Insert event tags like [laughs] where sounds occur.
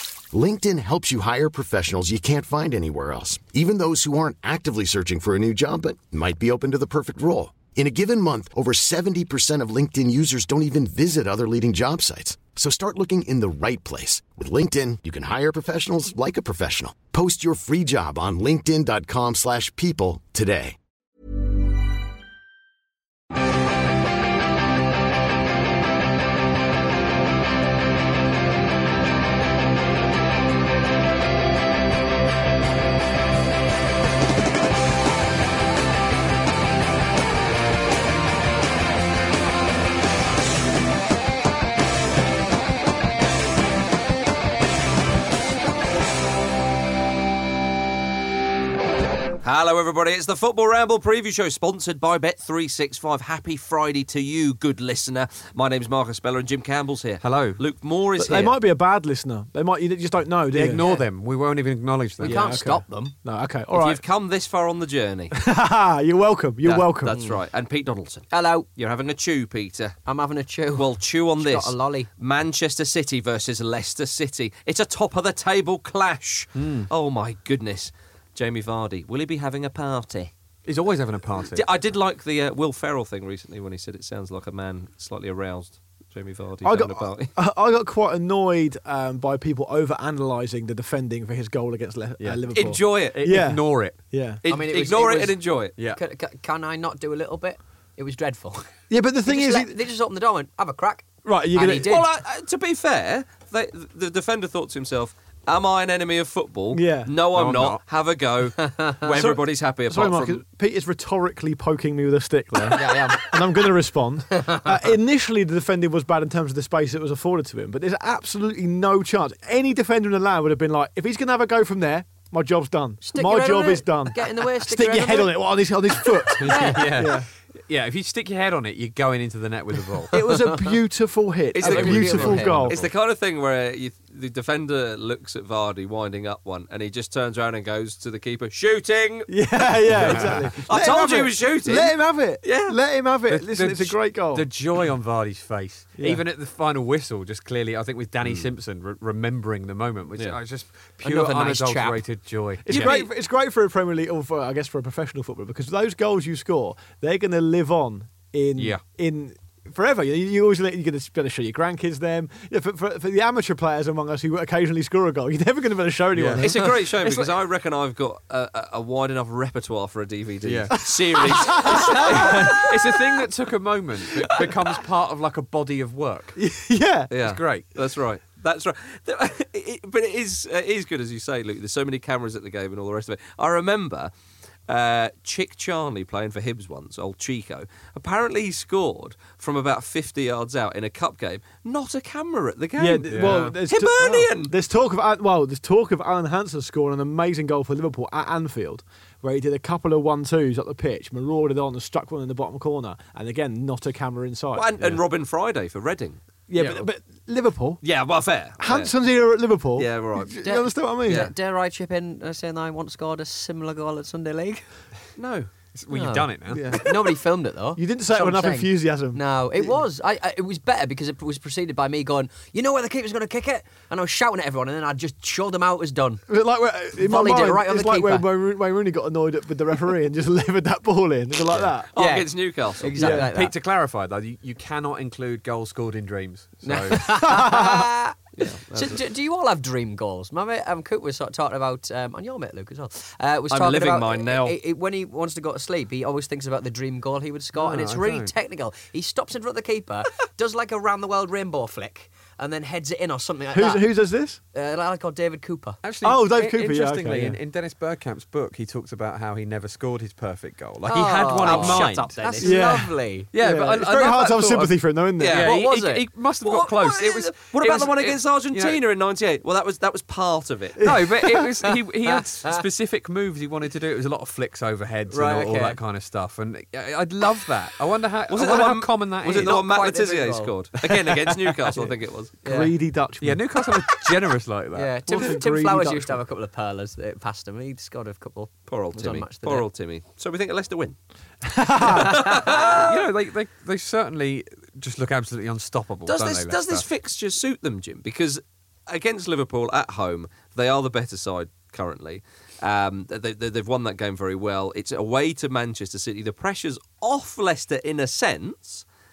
LinkedIn helps you hire professionals you can't find anywhere else, even those who aren't actively searching for a new job but might be open to the perfect role. In a given month, over 70% of LinkedIn users don't even visit other leading job sites. So start looking in the right place. With LinkedIn, you can hire professionals like a professional. Post your free job on linkedin.com/people slash people today. Hello, everybody. It's the Football Ramble preview show sponsored by Bet365. Happy Friday to you, good listener. My name's Marcus Speller and Jim Campbell's here. Hello. Luke Moore is But here. they might be a bad listener. They might. You just don't know. Do you? Ignore them. We won't even acknowledge them. We can't okay. stop them. No. Okay. If All right. You've come this far on the journey. [laughs] You're welcome. You're That- welcome. That's right. And Pete Donaldson. Hello, You're having a chew, Peter. I'm having a chew. Well, chew on She's this. got a lolly. Manchester City versus Leicester City. It's a top of the table clash. Hmm. Oh my goodness. Jamie Vardy, will he be having a party? He's always having a party. I did like the uh, Will Ferrell thing recently when he said it sounds like a man slightly aroused. Jamie Vardy I having got, a party. I [laughs] I got quite annoyed um, by people over analysing the defending for his goal against Le- Yeah. uh, Liverpool. Enjoy it. I- Yeah. Ignore it. Yeah. I I mean, it was- ignore it it, was- and enjoy it. Yeah. Can, can- can I not do a little bit? It was dreadful. [laughs] Yeah, but the thing is, let- they just opened the door and went, have a crack. right? You're and gonna. he did. Well, I, I- to be fair, they, the defender thought to himself, "Am I an enemy of football? Yeah. No, I'm, I'm not. not. Have a go. [laughs] Where everybody's happy apart Sorry, Mark. from." Pete is rhetorically poking me with a stick there. [laughs] Yeah, I am. and I'm going to respond. [laughs] Uh, initially, the defending was bad in terms of the space that was afforded to him, but there's absolutely no chance. Any defender in the land would have been like, if he's going to have a go from there, my job's done. Stick my your head job is done. Get in the way, stick Stick your your head head on on it on his, on his foot. yeah. yeah. Yeah. If you stick your head on it, you're going into the net with the ball. It was a beautiful hit. It's a the- beautiful goal. It's the kind of thing where you, the defender looks at Vardy winding up one, and he just turns around and goes to the keeper, shooting. [laughs] Yeah, yeah, exactly. [laughs] I Let told have you he was shooting. Let him have it. Yeah. Let him have it. The- Listen, the it's a great goal. The joy on Vardy's face, Yeah. even at the final whistle, just clearly, I think with Danny hmm. Simpson re- remembering the moment, which Yeah. is just pure Another nice chap. unadulterated joy. It's Yeah. great. It's great for a Premier League, or for, I guess for a professional footballer, because those goals you score, they're going to live on in Yeah. in forever. You, you always you're going to be able to show your grandkids them. Yeah, for, for, for the amateur players among us who occasionally score a goal, you're never going to be able to show anyone. Yeah. It's a great show [laughs] It's because I reckon I've got a, a, a wide enough repertoire for a DVD Yeah. series. [laughs] [laughs] it's a thing that took a moment that becomes part of like a body of work. yeah. Yeah, It's great. That's right. That's right. But it is it is good as you say, Luke. There's so many cameras at the game and all the rest of it. I remember uh, Chic Charnley playing for Hibs once, old Chico. Apparently, he scored from about 50 yards out in a cup game. Not a camera at the game. Yeah, th- well, there's t- Hibernian! there's talk of well, there's talk of Alan Hansen scoring an amazing goal for Liverpool at Anfield, where he did a couple of one twos up the pitch, marauded on and struck one in the bottom corner, and again, not a camera inside. and, and Robin Friday for Reading. Yeah, Yeah. But, but Liverpool, Yeah, well, fair. fair. Hansen's era at Liverpool. Yeah, right. Do you understand what I mean? Yeah. Dare, dare I chip in uh, saying that I once scored a similar goal at Sunday League? No. Well, you've done it now. Yeah. [laughs] Nobody filmed it though. You didn't say it That's with what enough I'm saying. enthusiasm. No, it was. I, I, it was better because it was preceded by me going, "You know where the keeper's going to kick it," and I was shouting at everyone, and then I just showed them out as done. But like where- uh, in my Volleyed it mind, right on it's the like when keeper. Wayne Wayne Rooney got annoyed at- with the referee and just [laughs] levered that ball in, It's like that. Oh, Yeah. against Newcastle. Exactly Yeah. like Pete, that. to clarify though, you, you cannot include goals scored in dreams. So [laughs] [laughs] So, do, do you all have dream goals? My mate um, Coop was sort of talking about, um, and your mate Luke as well. Uh, was I'm talking living about, mine now. i- i- when he wants to go to sleep, he always thinks about the dream goal he would score, and it's I really don't. technical. He stops in front of the keeper, [laughs] does like a round the world rainbow flick, and then heads it in or something like Who's, that. who does this? Uh, a lad called David Cooper. Actually, Oh, Dave i- Cooper, yeah, okay, Interestingly, in, in Dennis Bergkamp's book, he talks about how he never scored his perfect goal. Like he had Oh, one in shut mind. up, Dennis. That's- Yeah. lovely. Yeah, but I, it's I very love hard to have sympathy of- for him, though, isn't it? Yeah, What he, was he- it? he must have What- got close. What, it was. what it about was- the one it- against you know- Argentina in '98? Well, that was that was part of it. No, [laughs] but it was he, he had [laughs] specific moves he wanted to do. It was a lot of flicks overheads Right, and all, all that kind of stuff. And I- I'd love that. I wonder how. Was it the one how common that Was it the one Matt quite Letizia scored [laughs] again against Newcastle? I think it was. Was. Yeah. Greedy Dutchman. Yeah, Newcastle are [laughs] generous like that. Yeah, Tim, What Tim Flowers Dutchman. used to have a couple of perlers that past him. He scored a couple. Poor old Timmy. Match Poor Day. old Timmy. So we think a Leicester win. [laughs] you know, they, they they certainly just look absolutely unstoppable. Does this they, does this fixture suit them, Jim? Because against Liverpool at home, they are the better side currently. Um, they, they, they've won that game very well. It's away to Manchester City. The pressure's off Leicester in a sense.